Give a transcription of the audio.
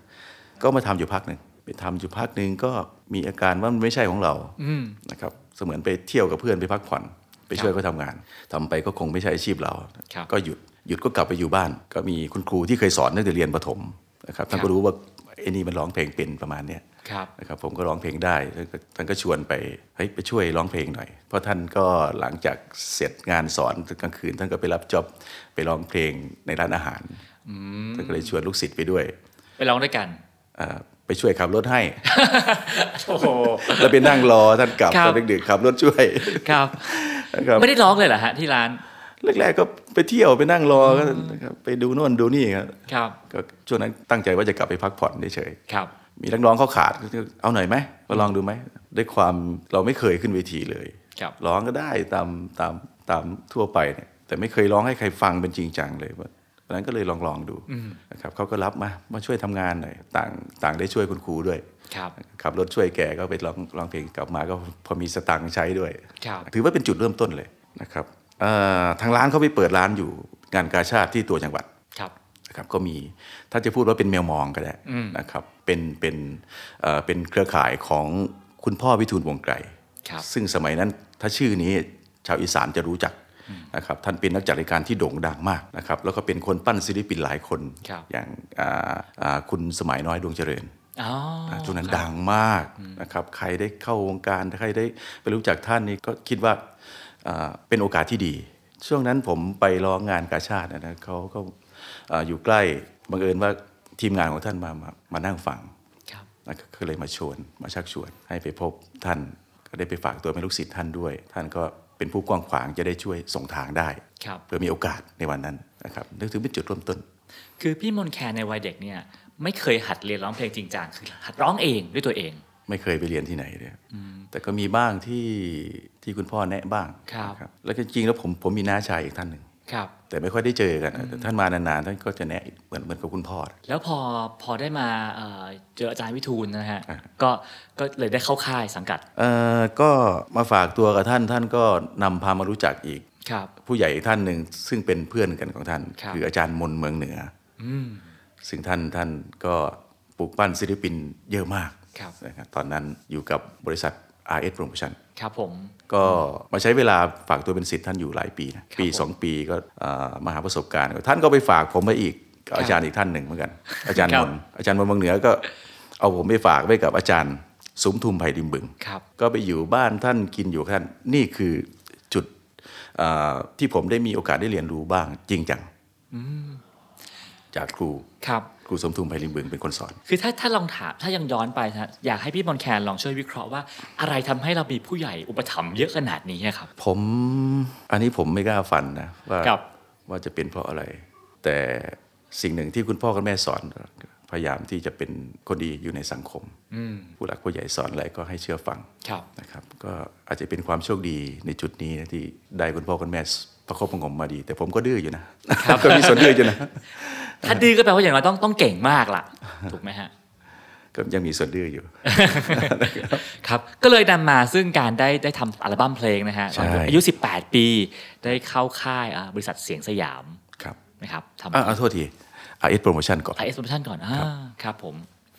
ก็มาทำอยู่พักหนึ่งไปทำอยู่พักหนึ่งก็มีอาการว่ามันไม่ใช่ของเรานะครับเสมือนไปเที่ยวกับเพื่อนไปพักผ่อน ไปช่วยเขาทำงานทำไปก็คงไม่ใช่อาชีพเรา ครับ ก็หยุดหยุดก็กลับไปอยู่บ้าน ก็มีคุณครูที่เคยสอนตั้งแต่เรียนประถมนะครับท่านก็รู้ว่าไอ้นี่มันร้องเพลงเป็นประมาณเนี้ย ครับ นะครับผมก็ร้องเพลงได้ท่านก็ท่านก็ชวนไปเฮ้ยไปช่วยร้องเพลงหน่อย เพราะท่านก็หลังจากเสร็จงานสอนกลางคืน ท่านก็ไปรับจ็อบไปร้องเพลงในร้านอาหารท่านก็เลยชวนลูกศิษย์ไปด้วย ไปร้องด้วยกัน เอ่อไปช่วยขับรถให้ โอ้โห แล้วไปนั่งรอท่านกลับ ครับ ตอนดึกๆขับรถช่วย ครับ นะครับ ไม่ได้ร้องเลยเหรอฮะที่ร้าน แรกๆก็ไปเที่ยวไปนั่งรอก็นะครับไปดูโน่นดูนี่ครับ ครับ ก็ช่วงนั้นตั้งใจว่าจะกลับไปพักผ่อนเฉยๆ ครับ มีนักร้องเขาขาดก็เอาหน่อยไหมมาลองดูไหมด้วยความเราไม่เคยขึ้นเวทีเลย ครับ ร้องก็ได้ตามตามตามทั่วไปเนี่ยแต่ไม่เคยร้องให้ใครฟังเป็นจริงจังเลยวันนั้นก็เลยลองลองดูนะครับเขาก็รับมามาช่วยทำงานหน่อยต่างต่างได้ช่วยคุณครูด้วย ครับ ขับรถช่วยแกก็ไปร้องร้องเพลงกลับมาก็พอมีสตังค์ใช้ด้วย ครับ ถือว่าเป็นจุดเริ่มต้นเลยนะครับเอ่อทางร้านเขาไปเปิดร้านอยู่งานกาชาติที่ตัวจังหวัด ครับ นะครับก็มีถ้าจะพูดว่าเป็นแมวมองก็ได้นะครับเป็นเป็นเอ่อเป็นเครือข่ายของคุณพ่อวิทูลวงไกร ครับ ซึ่งสมัยนั้นถ้าชื่อนี้ชาวอีสานจะรู้จักนะครับท่านเป็นนักจัดรายการที่โด่งดังมากนะครับแล้วก็เป็นคนปั้นศิลปินหลายคน ครับ อย่างอ่าอ่าคุณสมัยน้อยดวงเจริญ อ๋อ นะช่วงนั้น ครับ ดังมากนะครับใครได้เข้าวงการใครได้ไปรู้จักท่านนี่ก็คิดว่าอ่าเป็นโอกาสที่ดี ช่วงนั้นผมไปร้องงานกาชาตินะนะเขาก็อ่าอยู่ใกล้บังเอิญว่าทีมงานของท่านมามามานั่งฟัง ครับ นะครับก็เลยมาชวนมาชักชวนให้ไปพบท่านก็ได้ไปฝากตัวเป็นลูกศิษย์ท่านด้วย ท่านก็เป็นผู้กว้างขวางจะได้ช่วยส่งทางได้ ครับ เพื่อมีโอกาสในวันนั้นนะครับนึกถึงเป็นจุดเริ่มต้น คือพี่มนต์แคนในวัยเด็กเนี่ย ไม่เคยหัดเรียนร้องเพลงจริงจังคือหัดร้องเองด้วยตัวเอง ไม่เคยไปเรียนที่ไหนเลยแต่ก็มีบ้างที่ที่คุณพ่อแนะบ้าง ครับ นะแล้วก็จริงๆแล้วผมผมมีน้าชายอีกท่านหนึ่ง ครับ แต่ไม่ค่อยได้เจอกันนะแต่ท่านมานานๆท่านก็จะแนะเหมือนเหมือนกับคุณพ่อ แล้วพอพอได้มาเอ่อเจออาจารย์วิทูลนะฮะ อ่า ก็ก็เลยได้เข้าค่ายสังกัด เอ่อก็มาฝากตัวกับท่านท่านก็นำพามารู้จักอีก ครับ ผู้ใหญ่อีกท่านหนึ่งซึ่งเป็นเพื่อนกันของท่าน ครับ ออาจารย์มนเมืองเหนือ อืม ซึ่งท่านท่านก็ปลูกปั้นศิลปินเยอะมาก ครับ นะครับตอนนั้นอยู่กับบริษัท RS Promotion ครับผม ก็มาใช้เวลาฝากตัวเป็นศิษย์ท่านอยู่หลายปีนะปี ผม 2 ปีก็เอ่อมาหาประสบการณ์ ท่านก็ไปฝากผมไปอีกกับอาจารย์อีกท่านหนึ่งเหมือนกัน อาจารย์ ครั ม บ นต์อาจารย์มนต์บางเหนือก็เอาผมไปฝากไว้กับอาจารย์สุมทุมไผ่ดิมบึง ครับ ก็ไปอยู่บ้านท่านกินอยู่กับท่านนี่คือจุดเอ่อที่ผมได้มีโอกาสได้เรียนรู้บ้างจริงจังจากครู ครับ ครูสมทุมไผ่ดิมบึงเป็นคนสอน คือถ้าถ้าลองถามถ้ายังย้อนไปนะฮะอยากให้พี่มนต์แคนลองช่วยวิเคราะห์ว่า อะไรทำให้เรามีผู้ใหญ่อุปถัมภ์เยอะขนาดนี้อะครับ ผมอันนี้ผมไม่กล้าฟันนะว่า ครับ ว่าจะเป็นเพราะอะไร แต่สิ่งหนึ่งที่คุณพ่อกับแม่สอน พยายามที่จะเป็นคนดีอยู่ในสังคม อืม ผู้หลักผู้ใหญ่สอนอะไรก็ให้เชื่อฟัง ครับ นะครับก็อาจจะเป็นความโชคดีในจุดนี้นะที่ได้คุณพ่อคุณแม่ประคบประหงมมาดี แต่ผมก็ดื้ออยู่นะ ก็มีส่วนดื้ออยู่นะ ถ้าดื้อก็แปลว่าอย่างน้อยต้องต้องเก่งมากล่ะ ถูกไหมฮะ ก็ยังมีส่วนดื้ออยู่ ครับ ก็เลยนำมาซึ่งการได้ได้ทำอัลบั้มเพลงนะฮะ ใช่ ตอนอายุ 18 ปี ได้เข้าค่ายอ่าบริษัทเสียงสยาม ครับ นะครับทำ อ่ะอ่ะโทษทีไอเอสโปรโมชั่นก่อน ไอเอสโปรโมชั่นก่อนอ่าครับผม